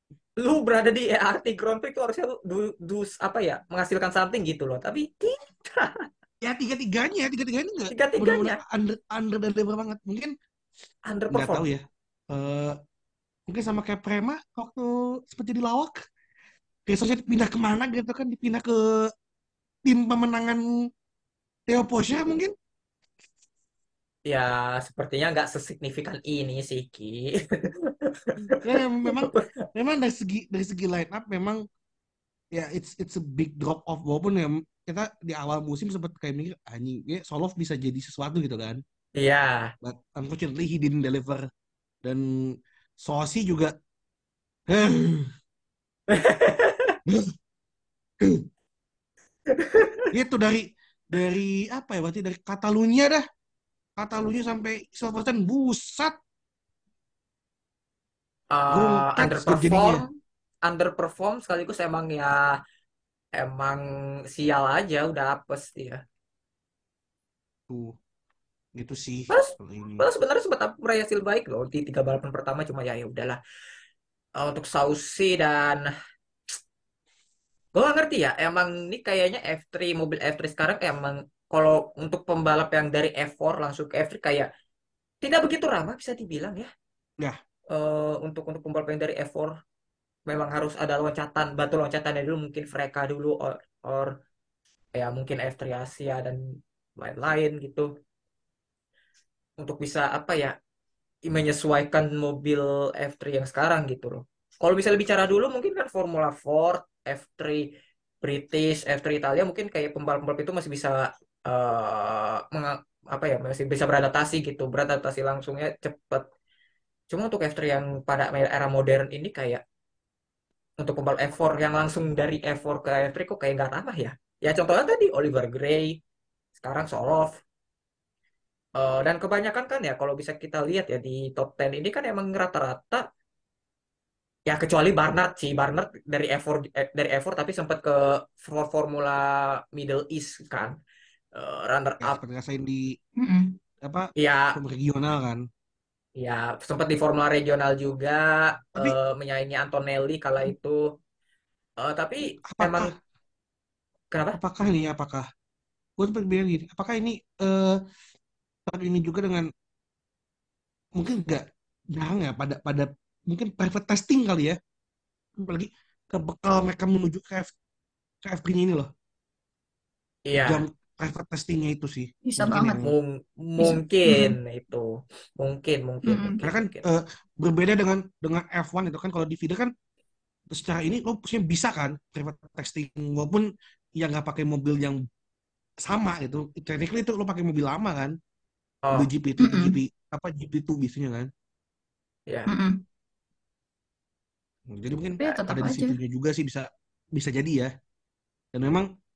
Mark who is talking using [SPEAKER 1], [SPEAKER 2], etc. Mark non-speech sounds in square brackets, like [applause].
[SPEAKER 1] lu berada di ERT Grand Prix itu harusnya lu do, do apa ya menghasilkan something gitu loh. Tapi tidak.
[SPEAKER 2] Ya tiga-tiganya, tiga-tiganya nggak
[SPEAKER 1] Tiga-tiganya
[SPEAKER 2] under under dan lebar banget. Mungkin nggak tahu
[SPEAKER 1] underperform.
[SPEAKER 2] ya. Eh mungkin sama kayak Prema waktu sempat jadi lawak. Besoknya pindah ke mana gitu kan, dipindah ke tim pemenangan Theo Posya mungkin.
[SPEAKER 1] Ya, sepertinya nggak sesignifikan ini sih, Ki. [laughs]
[SPEAKER 2] Ya memang memang dari segi dari segi line up memang ya it's it's a big drop off walaupun ya kita di awal musim sempat kayak mikir anjing ya Solof bisa jadi sesuatu gitu kan.
[SPEAKER 1] Iya.
[SPEAKER 2] But unfortunately he didn't deliver dan Sosi juga [laughs] itu dari dari apa ya berarti dari Catalunya dah Catalunya sampai Silverstone buset
[SPEAKER 1] Uh, underperform, underperform sekaligus emang ya emang sial aja udah apes dia.
[SPEAKER 2] tuh gitu sih
[SPEAKER 1] Terus, Padahal sebenarnya sempat meraih hasil baik loh di tiga balapan pertama cuma ya ya udahlah. Uh, untuk Sausi dan [tsk] gue gak ngerti ya emang ini kayaknya F3 mobil F3 sekarang emang kalau untuk pembalap yang dari F4 langsung ke F3 kayak tidak begitu ramah bisa dibilang ya.
[SPEAKER 2] Ya.
[SPEAKER 1] Eh, untuk untuk pembalap yang dari F4 memang harus ada loncatan batu loncatannya dulu mungkin mereka dulu or, or ya mungkin F3 Asia dan lain-lain gitu untuk bisa apa ya menyesuaikan mobil F3 yang sekarang gitu loh. Kalau misalnya bicara dulu mungkin kan Formula Ford, F3 British, F3 Italia mungkin kayak pembalap-pembalap itu masih bisa menga- apa ya masih bisa beradaptasi gitu, beradaptasi langsungnya cepat. Cuma untuk F3 yang pada era modern ini kayak untuk pembalap F4 yang langsung dari F4 ke F3 kok kayak nggak ramah ya. Ya contohnya tadi Oliver Gray, sekarang Soloff. Eh, dan kebanyakan kan ya kalau bisa kita lihat ya di top 10 ini kan emang rata-rata ya kecuali Barnard sih Barnard dari F4 eh, dari F4 tapi sempat ke for- Formula Middle East kan Eh, runner
[SPEAKER 2] ya
[SPEAKER 1] up.
[SPEAKER 2] seperti rasain di
[SPEAKER 3] Mm-mm.
[SPEAKER 2] apa
[SPEAKER 1] ya
[SPEAKER 2] regional kan?
[SPEAKER 1] Ya sempat di Formula regional juga
[SPEAKER 2] Tapi-
[SPEAKER 1] eh, menyaingi Antonelli kala itu. Eh, tapi emang
[SPEAKER 2] apakah
[SPEAKER 1] kenapa?
[SPEAKER 2] apakah ini apakah? Gue sempat bilang gini apakah ini eh tahun ini juga dengan mungkin nggak jarang ya pada pada mungkin private testing kali ya. Apalagi ke bekal mereka menuju ke F ke F3 ini loh.
[SPEAKER 1] Iya.
[SPEAKER 2] Jam private testingnya itu sih
[SPEAKER 3] Bisa
[SPEAKER 2] Mungkin
[SPEAKER 3] banget.
[SPEAKER 2] yang-
[SPEAKER 1] mung- mungkin itu mungkin mungkin
[SPEAKER 3] Mm-mm.
[SPEAKER 1] mungkin
[SPEAKER 2] karena kan
[SPEAKER 1] mungkin.
[SPEAKER 2] eh, berbeda dengan dengan F1 itu kan kalau di feeder kan secara ini lo maksudnya bisa kan private testing walaupun ya nggak pakai mobil yang sama gitu technically itu lo pakai mobil lama kan
[SPEAKER 1] oh
[SPEAKER 2] mobil GP itu
[SPEAKER 3] Mm-mm.
[SPEAKER 2] GP apa GP2 biasanya kan
[SPEAKER 1] ya
[SPEAKER 3] Mm-mm.
[SPEAKER 2] jadi mungkin
[SPEAKER 3] ya
[SPEAKER 2] ada di situnya juga sih bisa bisa jadi ya dan memang